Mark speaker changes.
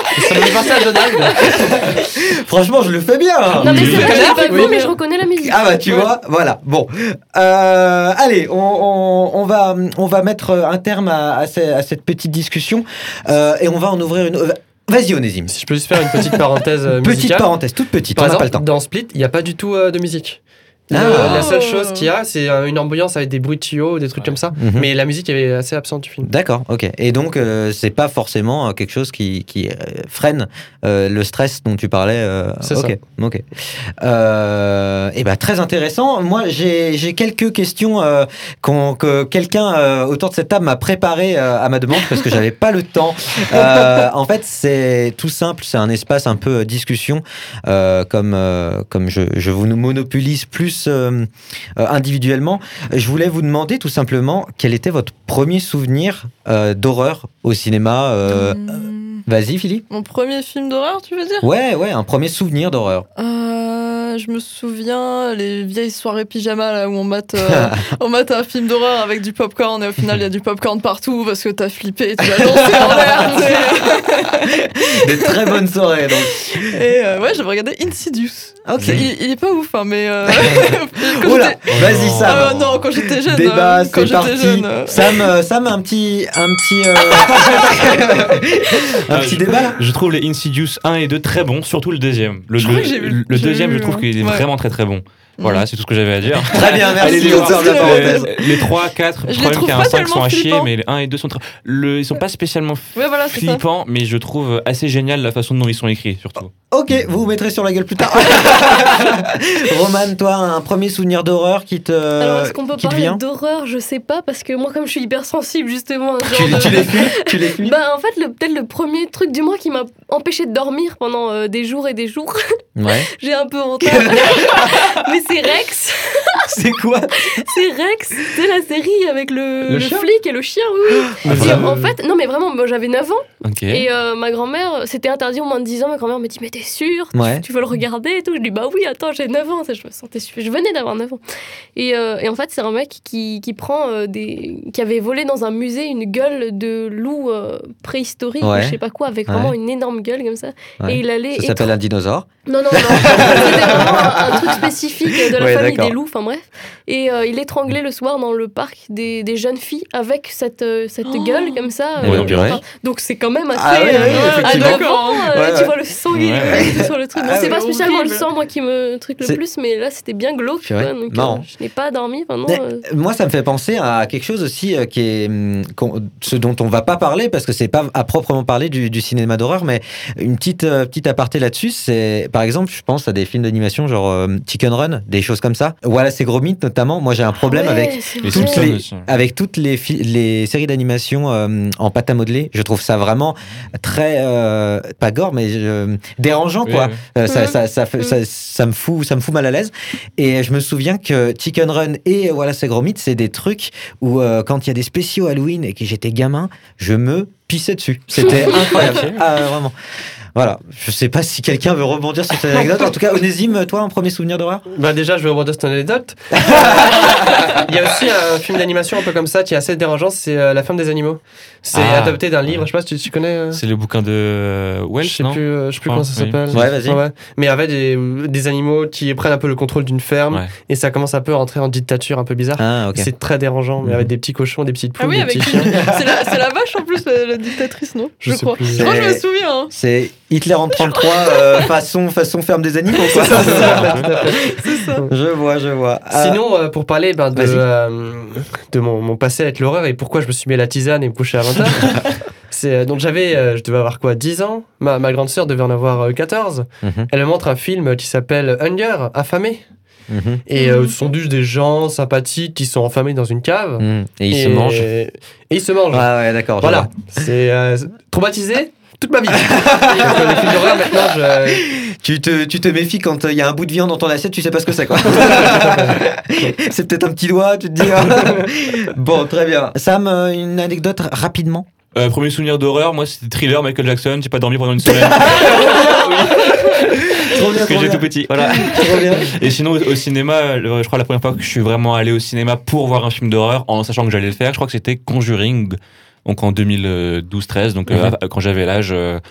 Speaker 1: Ça me fait penser à Donald.
Speaker 2: Franchement, je le fais bien. hein.
Speaker 3: Non mais c'est vrai, je pas vu, mais je reconnais la musique.
Speaker 2: Ah bah tu
Speaker 3: Ouais.
Speaker 2: vois, voilà. Bon, Euh, allez, on, on- on va on va mettre un terme à, à ce- à cette petite discussion euh, et on va en ouvrir une. Vas-y, Onésime.
Speaker 1: Si je peux juste faire une petite parenthèse euh,
Speaker 2: Petite
Speaker 1: musicale.
Speaker 2: parenthèse, toute petite.
Speaker 1: Par
Speaker 2: on n'a pas
Speaker 1: exemple,
Speaker 2: le temps.
Speaker 1: dans Split, il n'y a pas du tout euh, de musique.
Speaker 2: Ah.
Speaker 1: La seule chose qu'il y a, c'est euh, une ambiance avec des bruits de tuyaux, des trucs comme ça.
Speaker 2: Mhm.
Speaker 1: Mais la musique est assez absente du film.
Speaker 2: D'accord, ok. Et donc, euh, c'est pas forcément euh, quelque chose qui, qui euh, freine euh, le stress dont tu parlais. euh,
Speaker 1: C'est
Speaker 2: ok, ok. Euh, et ben très intéressant. Moi, j'ai j'ai quelques questions euh, qu'on- que quelqu'un euh, autour de cette table m'a préparé euh, à ma demande parce que j'avais pas le temps. Euh, en fait, c'est tout simple. C'est un espace un peu discussion, euh, comme euh, comme je, je vous monopolise plus euh, euh, individuellement. Je voulais vous demander tout simplement quel était votre premier souvenir euh, d'horreur au cinéma.
Speaker 4: Hum,
Speaker 2: Vas-y, Philippe.
Speaker 4: Mon premier film d'horreur, tu veux dire?
Speaker 2: Ouais, ouais, un premier souvenir d'horreur.
Speaker 4: Euh, je me souviens les vieilles soirées pyjama là où on mate, euh, on mate un film d'horreur avec du popcorn et au final il y a du popcorn partout parce que t'as flippé et tu l'as lancé en l'air.
Speaker 2: Des très bonnes soirées, donc.
Speaker 4: Et euh, ouais, j'avais regardé Insidious.
Speaker 2: Ok.
Speaker 4: Il, il est pas ouf, hein, mais euh,
Speaker 2: Oula, vas-y. Sam.
Speaker 4: Ah, non, quand j'étais jeune.
Speaker 2: Débat,
Speaker 4: quand j'étais jeune.
Speaker 2: Sam, Sam, un petit, un petit, un
Speaker 5: Ah,
Speaker 2: petit
Speaker 5: je-
Speaker 2: débat là.
Speaker 5: Je trouve les Insidious 1 et 2 très bons, surtout le deuxième. Le,
Speaker 4: Je
Speaker 5: deuxième, je trouve qu'il est
Speaker 4: ouais.
Speaker 5: vraiment très très bon. Voilà, c'est tout ce que j'avais à dire.
Speaker 2: Très bien, merci.
Speaker 5: Allez
Speaker 2: ferme la parenthèse.
Speaker 5: Les, les 3, 4,
Speaker 4: Je les
Speaker 5: le problème
Speaker 4: trouve
Speaker 5: qu'il y a
Speaker 4: pas
Speaker 5: un 5
Speaker 4: tellement
Speaker 5: sont à chier, mais les 1 et 2 sont très. Le, ils sont pas spécialement
Speaker 4: Ouais, voilà,
Speaker 5: flippants, mais je trouve assez génial la façon dont ils sont écrits, surtout.
Speaker 2: Ok, vous vous mettrez sur la gueule plus tard. Roman, toi, un premier souvenir d'horreur qui te,
Speaker 3: Alors, est-ce qu'on peut parler d'horreur? Je sais pas, parce que moi, comme je suis hypersensible, justement,
Speaker 2: Tu,
Speaker 3: genre
Speaker 2: tu
Speaker 3: de-
Speaker 2: les fuis Tu les fuis?
Speaker 3: Bah, en fait, le- peut-être le premier truc du mois qui m'a empêché de dormir pendant euh, des jours et des jours.
Speaker 2: Ouais.
Speaker 3: J'ai un peu honte. Mais c'est Rex.
Speaker 2: C'est quoi
Speaker 3: C'est Rex. C'est la série avec le,
Speaker 2: Le
Speaker 3: le
Speaker 2: chien
Speaker 3: flic et le chien, oui.
Speaker 2: Ah,
Speaker 3: Et en fait, non, mais vraiment, moi, j'avais 9 ans.
Speaker 5: Ok.
Speaker 3: Et euh, ma grand-mère, c'était interdit au moins de 10 ans. Ma grand-mère me dit Mais t'es sûre? Tu-
Speaker 2: Ouais.
Speaker 3: tu, veux le regarder et tout? Je dis Bah oui, attends, j'ai 9 ans. Ça, Je me sentais Je venais d'avoir 9 ans. Et, euh, et en fait, c'est un mec qui, qui prend euh, des. qui avait volé dans un musée une gueule de loup préhistorique
Speaker 2: Ouais.
Speaker 3: ou je sais pas quoi, avec
Speaker 2: Ouais.
Speaker 3: vraiment une énorme gueule comme ça. Et il allait.
Speaker 2: Ça s'appelle un dinosaure.
Speaker 3: Non, non, non. C'était vraiment un, un truc spécifique de la
Speaker 2: Ouais,
Speaker 3: famille des loups, enfin bref. Et euh, il étranglait le soir dans le parc des, des jeunes filles avec cette, euh, cette gueule comme ça.
Speaker 2: Ouais,
Speaker 3: enfin, donc c'est quand même assez.
Speaker 2: Ah ouais, ouais,
Speaker 3: euh, à
Speaker 2: effectivement.
Speaker 3: neuf ans, euh,
Speaker 2: Ouais,
Speaker 3: tu
Speaker 2: ouais.
Speaker 3: vois le sang sur le truc.
Speaker 2: Ah
Speaker 3: c'est
Speaker 2: ouais,
Speaker 3: pas spécialement
Speaker 4: horrible.
Speaker 3: le sang, moi, qui me truc le plus, mais là c'était bien glauque. Quoi, donc, euh, je n'ai pas dormi pendant.
Speaker 2: Mais,
Speaker 3: euh,
Speaker 2: Moi, ça me fait penser à quelque chose aussi euh, qui est hum, ce dont on va pas parler parce que c'est pas à proprement parler du, du cinéma d'horreur, mais une petite euh, petite aparté là-dessus, c'est par exemple, je pense à des films d'animation genre euh, Chicken Run, des choses comme ça. Voilà, c'est Gromit notamment. Moi, j'ai un problème
Speaker 3: ouais,
Speaker 2: avec toutes les,
Speaker 5: aussi.
Speaker 2: avec toutes les, fi- les séries d'animation euh, en pâte à modeler. Je trouve ça vraiment très euh, pas gore, mais euh, dérangeant quoi. Ça, ça, ça, fait- ça, ça me fout, ça me fout mal à l'aise. Et je me souviens que Chicken Run et voilà c'est gros mythe, c'est des trucs où euh, quand il y a des spéciaux Halloween et que j'étais gamin, je me pissais dessus. C'était incroyable. Ah, vraiment. Voilà. Je sais pas si quelqu'un veut rebondir sur cette anecdote. En tout cas, Onésime, toi, un premier souvenir d'horreur?
Speaker 1: Bah déjà, je vais rebondir sur ton anecdote. Il y a aussi un film d'animation un peu comme ça qui est assez dérangeant, c'est euh, La ferme des animaux. C'est
Speaker 5: Ah.
Speaker 1: adapté d'un livre, je sais pas si tu, tu connais. euh,
Speaker 5: C'est le bouquin de euh,
Speaker 1: je
Speaker 5: Welsh,
Speaker 1: sais
Speaker 5: non?
Speaker 1: plus, euh, je sais plus
Speaker 5: crois,
Speaker 1: comment ça
Speaker 5: oui.
Speaker 1: s'appelle.
Speaker 2: Ouais, vas-y.
Speaker 1: Mais avec des, des animaux qui prennent un peu le contrôle d'une ferme
Speaker 5: Ouais.
Speaker 1: et ça commence un peu à rentrer en dictature un peu bizarre.
Speaker 2: Ah.
Speaker 1: C'est très dérangeant, mais
Speaker 2: Mhm.
Speaker 1: avec des petits cochons, des petites
Speaker 4: Ah
Speaker 1: poules,
Speaker 4: oui,
Speaker 1: des
Speaker 4: avec
Speaker 1: petits
Speaker 4: une-
Speaker 1: chiens.
Speaker 4: c'est la, vache en plus, la, la dictatrice, non?
Speaker 1: Je
Speaker 4: Je,
Speaker 1: sais
Speaker 4: crois.
Speaker 1: plus.
Speaker 4: Je je me souviens. hein.
Speaker 2: C'est Hitler en 33, euh, façon, façon ferme des animaux, quoi.
Speaker 4: C'est ça.
Speaker 2: Je vois, je vois. Ah,
Speaker 1: Sinon, euh, pour parler ben, de, euh, de mon, mon passé avec l'horreur et pourquoi je me suis mis à la tisane et me coucher à 20h, c'est euh, donc j'avais, euh, je devais avoir quoi, 10 ans? Ma, ma grande sœur devait en avoir euh, 14.
Speaker 2: Mhm,
Speaker 1: Elle me montre un film qui s'appelle Hunger, affamé.
Speaker 2: mhm,
Speaker 1: Et euh,
Speaker 4: Mhm.
Speaker 1: ce sont juste des gens sympathiques qui sont enfermés dans une cave.
Speaker 2: Et il se
Speaker 1: Et-
Speaker 2: mange.
Speaker 1: Et ils se mangent.
Speaker 2: Ah ouais, d'accord.
Speaker 1: voilà. C'est euh, traumatisé toute ma vie. Euh, les films d'horreur, maintenant, je...
Speaker 2: Tu te, tu te méfies quand il y a un bout de viande dans ton assiette, tu sais pas ce que c'est quoi. c'est peut-être un petit doigt, tu te dis. ah. bon, très bien. Sam, euh, une anecdote rapidement.
Speaker 5: Euh, premier souvenir d'horreur, moi c'était thriller Michael Jackson, j'ai pas dormi pendant une semaine.
Speaker 2: Trop bien,
Speaker 5: Parce que
Speaker 2: trop
Speaker 5: j'ai tout petit. Voilà. Et sinon, au, au cinéma, le- je crois la première fois que je suis vraiment allé au cinéma pour voir un film d'horreur, en sachant que j'allais le faire, je crois que c'était Conjuring. Donc en 2012-13, donc euh, quand j'avais l'âge.